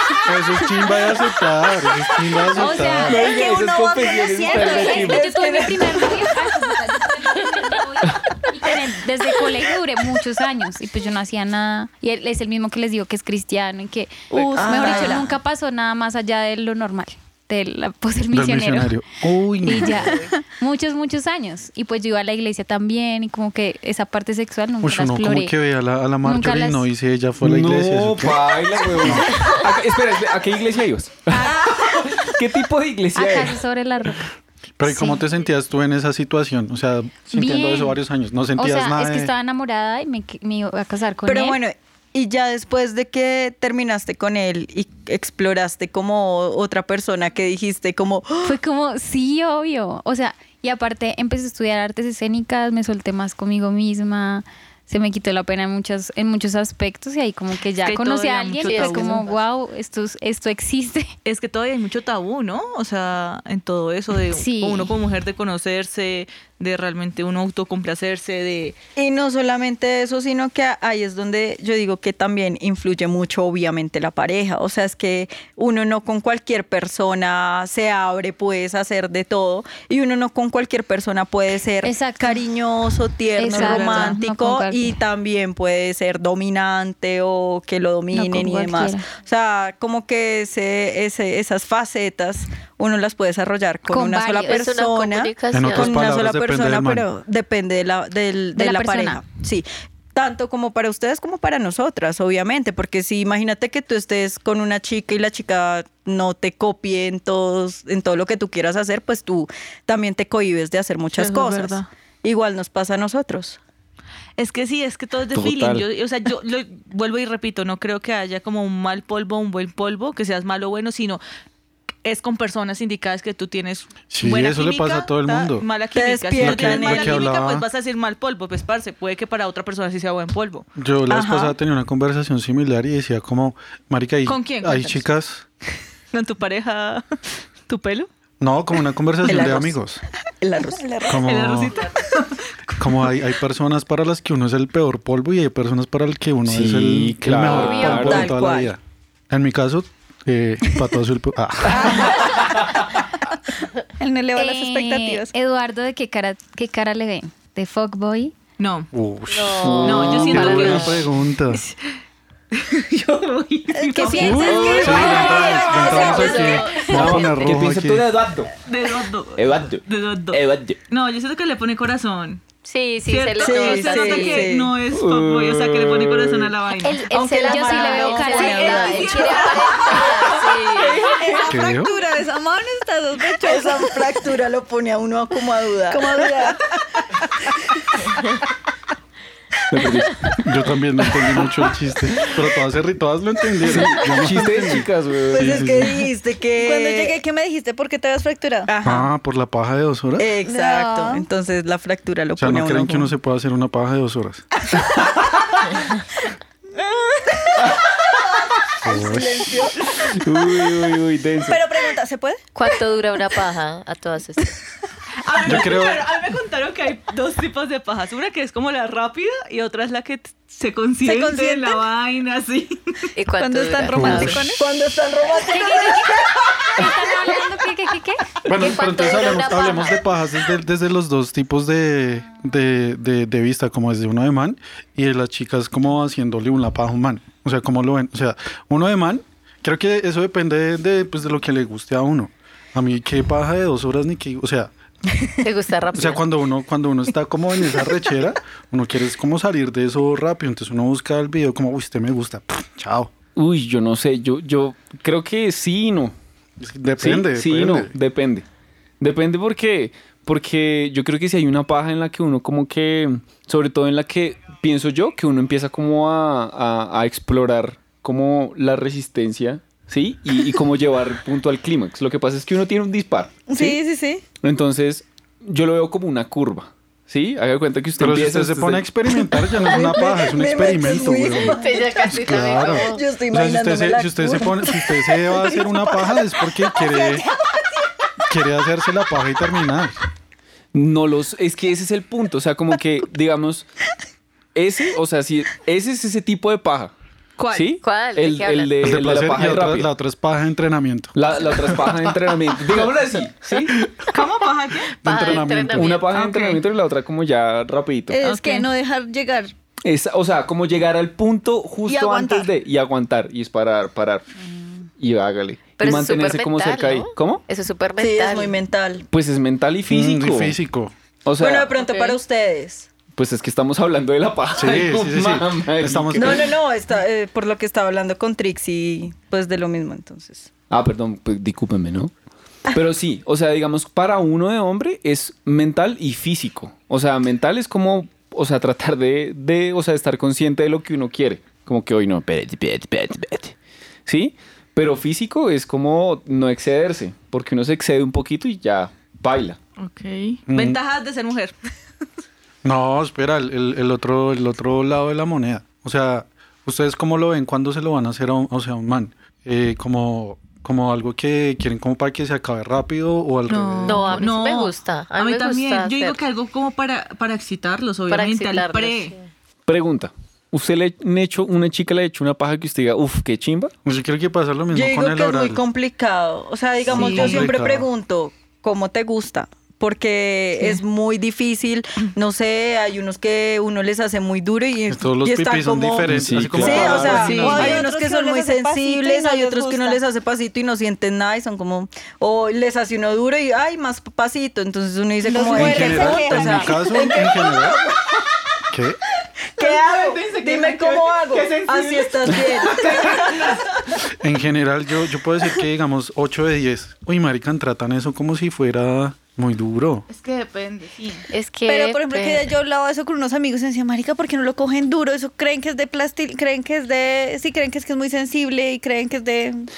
Eso es chimba de aceptar, eso es chimba de aceptar. O sea, Ah, No, oiga, esas confesiones están re Yo, chimbas. yo tuve mi primer novio. ay, puta, yo tuve mi primer novio y con él Desde colegio duré muchos años y pues yo no hacía nada. Y él es el mismo que les digo que es cristiano y que, uf, mejor dicho, ah. nunca pasó nada más allá de lo normal, de la pose del Del misionero. misionario. Uy, Y no. ya, muchos, muchos años. Y pues yo iba a la iglesia también y como que esa parte sexual nunca Uy, la uno exploré. como que ve a la, a la Nunca Marjorie las- y no dice ella fue a la iglesia. No, ¿eso qué? baila, huevón. ¿A- Espera, espera, ¿a qué iglesia ibas? ¿Qué tipo de iglesia Acá era? sobre la roca. Pero ¿y cómo Sí. te sentías tú en esa situación? O sea, sintiendo Bien. eso varios años, no O sentías sea, nada. es que de- estaba enamorada y me, que- me iba a casar con él. Pero bueno, y ya después de que terminaste con él y exploraste como otra persona que dijiste como ¡Ah! Fue como, sí, obvio. O sea, y aparte empecé a estudiar artes escénicas, me solté más conmigo misma, se me quitó la pena en muchos, en muchos aspectos y ahí como que ya Es que conocí todavía a alguien mucho y fue tabú. como, wow, esto, es- esto existe. Es que todavía hay mucho tabú, ¿no? O sea, en todo eso de Sí. uno como mujer de conocerse, de realmente uno autocomplacerse, de... Y no solamente eso, sino que ahí es donde yo digo que también influye mucho, obviamente, la pareja. O sea, es que uno no con cualquier persona se abre, puedes hacer de todo. Y uno no con cualquier persona puede ser Exacto. cariñoso, tierno, Exacto, no con romántico. cualquiera. y también puede ser dominante o que lo dominen y demás. cualquiera. O sea, como que ese, ese- esas facetas uno las puede desarrollar con, Con una sola varios. Es una persona En comunicación. otras con una palabras, sola depende del persona, man. pero depende de la, del- De de la la persona. pareja. Sí. Tanto como para ustedes como para nosotras, obviamente, porque si imagínate que tú estés con una chica y la chica no te copie en, todos, en todo lo que tú quieras hacer, pues tú también te cohibes de hacer muchas Eso es cosas. verdad. Igual nos pasa a nosotros. Es que sí, es que todo es de Total. feeling. Yo, o sea, yo lo, vuelvo y repito, no creo que haya como un mal polvo, un buen polvo, que seas malo o bueno, sino es con personas indicadas que tú tienes Sí, buena eso le química, pasa a todo el ta- mundo. mala Te química. Si despiertan no tienes en- mala Lo que química, hablaba. pues vas a decir mal polvo, pues parce, puede que para otra persona sí sea buen polvo. Yo la vez Ajá. pasada tenía una conversación similar y decía como, marica, hay, ¿Con quién? hay Cuéntanos. chicas... Con tu pareja, tu pelo, No, como una conversación El de arroz. amigos. El arroz. Como, el arrocito. como hay, hay personas para las que uno es el peor polvo y hay personas para las que uno Sí, es el, el claro. mejor polvo Tal de toda la cual. vida. En mi caso, eh, para todos el... pe- Ah. Él no eleva las Eh, expectativas. Eduardo, ¿de qué cara, qué cara le ven? ¿De fuckboy? No. Ush. No, yo siento Qué que- buena pregunta. Yo ¿Qué piensas Uy, que Estamos aquí. Voy a poner ¿Qué rojo piensas aquí. tú de Eduardo? De los dos. Eduardo. De los dos. Eduardo. No, yo siento que le pone corazón. Sí, sí, se ¿Cierto? le Sí, nota. se nota sí, que sí. no es fuckboy, o sea, que le pone corazón a la vaina. Él, él Aunque se la yo sí manda, le veo él se cara la de- manda, él quiere esa ¿Qué dijo? fractura de esa mano está sospechosa. Esa fractura lo pone a uno como a dudar. Como duda. Yo también no entendí mucho el chiste, pero todas, se ri- todas lo entendieron. Yo no Chistes de entendí. chicas, Pues güey. es que dijiste que. Cuando llegué, ¿qué me dijiste? ¿Por qué te habías fracturado? Ajá. Eh, Ah, por la paja de dos horas. Exacto. No. Entonces la fractura lo o sea, pone no a uno. creen que como- uno se pueda hacer una paja de dos horas. Uy, uy, uy, denso. Pero pregunta, ¿se puede? ¿Cuánto dura una paja a todas estas? A mí, Yo me creo- contaron, a mí me contaron que hay dos tipos de pajas. Una que es como la rápida y otra es la que t- se consiente, consienten? la vaina, así. ¿Y cuánto Cuando están dura? románticos. Cuando están ¿Qué, qué, robando. qué, qué? ¿Están hablando? ¿Qué, qué, qué, qué? Bueno, ¿Y pero cuánto entonces dura hablemos, una hablemos paja? de pajas desde, desde los dos tipos de, de, de- de vista, como desde uno de man y de las chicas como haciéndole una paja a un man. O sea, ¿cómo lo ven? O sea, uno de man, creo que eso depende de, pues, de lo que le guste a uno. A mí qué paja de dos horas ni que... O sea, ¿Te gusta O rápido? sea, cuando uno, cuando uno está como en esa rechera, uno quiere es como salir de eso rápido. Entonces uno busca el video como, uy, usted me gusta. Pff, Chao. Uy, yo no sé. Yo, yo creo que sí y no. Es que Depende. Sí, sí y depende. no. Depende. Depende porque, porque yo creo que si hay una paja en la que uno como que, sobre todo en la que pienso yo, que uno empieza como a, a- a explorar como la resistencia, ¿sí? Y, y como llevar punto al clímax. Lo que pasa es que uno tiene un disparo. Sí, sí, sí. Entonces, yo lo veo como una curva. ¿Sí? Haga de cuenta que usted Pero si empieza... usted se usted pone a se- experimentar, ya no es una paja, es un Me- me- experimento, sí. güey. Usted ya casi también Claro. como- Yo estoy O sea, si usted, imaginándome se, la si usted se curva. pone, si usted se va a hacer una paja es porque quiere, quiere hacerse la paja y terminar. No los... Es que ese es el punto. O sea, como que, digamos, ese, o sea, si ese es ese tipo de paja. ¿Cuál? ¿Sí? ¿Cuál? ¿De El, qué el de, El de el de Eh, la placer paja y otra- rápida. la otra es paja de entrenamiento. La, la otra es paja de entrenamiento. Digámoslo así, ¿sí? ¿Cómo paja qué? De Paja de entrenamiento. entrenamiento. Una paja de Ok. entrenamiento y la otra como ya rapidito. Eh. Es Ok. que no dejar llegar. Es, o sea, como llegar al punto justo aguantar. antes de... Y aguantar. Y es parar, parar. Y hágale. Mm. y Pero eso es súper mantenerse como mental, cerca ahí. ¿no? ¿Cómo? Eso es súper Sí, mental. es muy mental. Pues es mental y físico. Mm, y físico. O sea, bueno, de pronto ok. para ustedes. Pues es que estamos hablando de la paja. Sí, sí, sí, sí. Mamá, Estamos- marica. No, no, no. Está, eh, por lo que estaba hablando con Trixie, pues de lo mismo entonces. Ah, perdón, pues, discúlpeme, ¿no? Pero sí, o sea, digamos, para uno de hombre es mental y físico. O sea, mental es como, o sea, tratar de, de o sea, estar consciente de lo que uno quiere. Como que hoy no, espérate, espérate, espérate, espérate. ¿Sí? Pero físico es como no excederse, porque uno se excede un poquito y ya baila. Ok. Ventajas de ser mujer. No, espera, el, el- el otro, el otro lado de la moneda. O sea, ¿ustedes cómo lo ven? ¿Cuándo se lo van a hacer a un, o sea, a un man? Eh, como, como algo que quieren como para que se acabe rápido o al revés. No, a mí sí me gusta. A mí me también. gusta Yo digo hacer- que algo como para, para excitarlos, para obviamente. al excitarlos, pre. sí. Pregunta. ¿Usted le han hecho, una chica le ha hecho una paja que usted diga, uff, qué chimba? Yo quiero que pase lo mismo Yo digo con el que es muy oral. complicado. O sea, digamos, Sí. yo siempre Complicado. pregunto, ¿cómo te gusta? Porque Eh, es muy difícil. No sé, hay unos que uno les hace muy duro y, Que Todos los y están pipis son como- diferentes. Sí, así como Sí, para- o sea, Sí. o hay Hay unos otros que que son uno muy les hace pasito y sensibles, no hay les otros que uno gusta. les hace pasito y no sienten nada y son como, o les hace uno duro y, ay, más pasito. Entonces uno dice Los como, en mujeres "Ay, qué general, puta", o en sea, mi caso, en general. ¿Qué? ¿qué hago? Dime cómo hago. Así estás bien. En general, yo, yo puedo decir que digamos 8 de 10. Uy, marican, tratan eso como si fuera muy duro. Es que depende, sí. Es que... eh, Pero, por ejemplo, que pe- yo hablaba eso con unos amigos y decía, marica, ¿por qué no lo cogen duro? Eso creen que es de plástico, creen que es de... Sí, creen que es que es muy sensible y creen que es de...